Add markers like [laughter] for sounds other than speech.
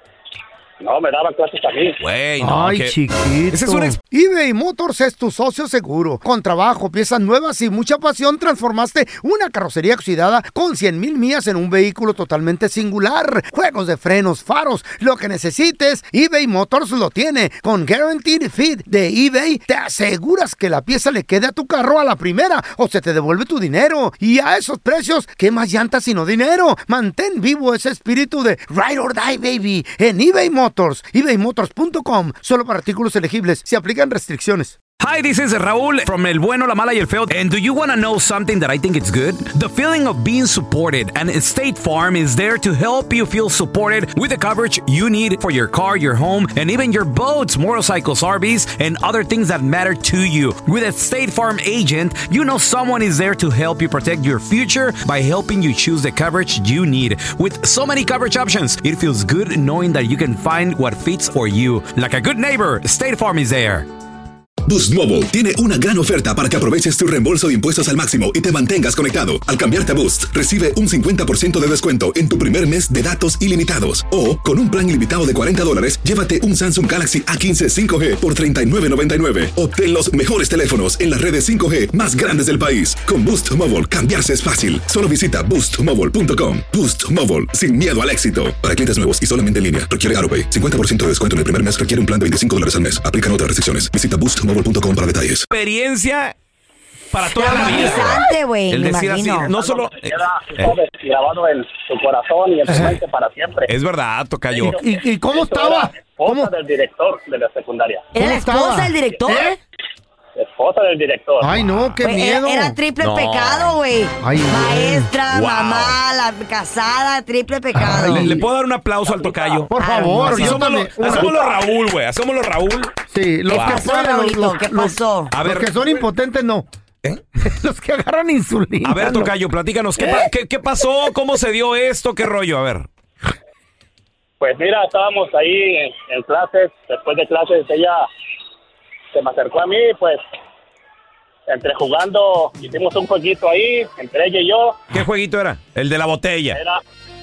No, me daba clases a mí. Güey, no, Ay, que- chiquito. Ese es un ex- eBay Motors es tu socio seguro. Con trabajo, piezas nuevas y mucha pasión, transformaste una carrocería oxidada con 100 mil millas en un vehículo totalmente singular. Juegos de frenos, faros, lo que necesites, eBay Motors lo tiene. Con Guaranteed Fit de eBay, te aseguras que la pieza le quede a tu carro a la primera o se te devuelve tu dinero. Y a esos precios, ¿qué más llantas sino dinero? Mantén vivo ese espíritu de Ride or Die, baby, en eBay Motors. ebaymotors.com. Solo para artículos elegibles. Se aplican restricciones. Hi, this is Raúl from El Bueno, La Mala y El Feo. And do you want to know something that I think it's good? The feeling of being supported. And State Farm is there to help you feel supported with the coverage you need for your car, your home, and even your boats, motorcycles, RVs, and other things that matter to you. With a State Farm agent, you know someone is there to help you protect your future by helping you choose the coverage you need. With so many coverage options, it feels good knowing that you can find what fits for you. Like a good neighbor, State Farm is there. Boost Mobile tiene una gran oferta para que aproveches tu reembolso de impuestos al máximo y te mantengas conectado. Al cambiarte a Boost, recibe un 50% de descuento en tu primer mes de datos ilimitados. O, con un plan ilimitado de 40 dólares, llévate un Samsung Galaxy A15 5G por $39.99. Obtén los mejores teléfonos en las redes 5G más grandes del país. Con Boost Mobile, cambiarse es fácil. Solo visita boostmobile.com. Boost Mobile, sin miedo al éxito. Para clientes nuevos y solamente en línea, requiere AroPay. 50% de descuento en el primer mes requiere un plan de 25 dólares al mes. Aplican otras restricciones. Visita boostmobile.com para detalles. experiencia para toda la vida. Traumatizante, güey. El me decir así, imagino. no solo... Queda eh. todo grabado en tu corazón y en tu mente para siempre. Es verdad, Tocayo. ¿Y, y cómo Eso estaba? era Esposa del director de la secundaria. ¿Eh? ¿Era la estaba? esposa del director? Esposa del director. Ay, no, qué Güey, [laughs] era- miedo. Era, triple No. pecado, güey. Ay, güey. Maestra, Wow. mamá, la casada, triple pecado. ¿Le, le puedo dar un aplauso al Tocayo? Por favor, Así yo somos también. lo- así somos los Raúl, güey. así somos los Raúl. Sí, los Wow. que pasó, pueden, los- Raulito? los, ¿Qué los- pasó? A los ver, ¿Eh? que son impotentes, no. [laughs] los que agarran insulina. a ver, no. Tocayo, platícanos. ¿qué, pa- qué- qué pasó? ¿Cómo se dio esto? ¿Qué rollo? A ver. Pues mira, estábamos ahí en, en clases, después de clases ella se me acercó a mí, pues entre jugando, hicimos un jueguito ahí, entre ella y yo, ¿Qué jueguito era? El de la botella. era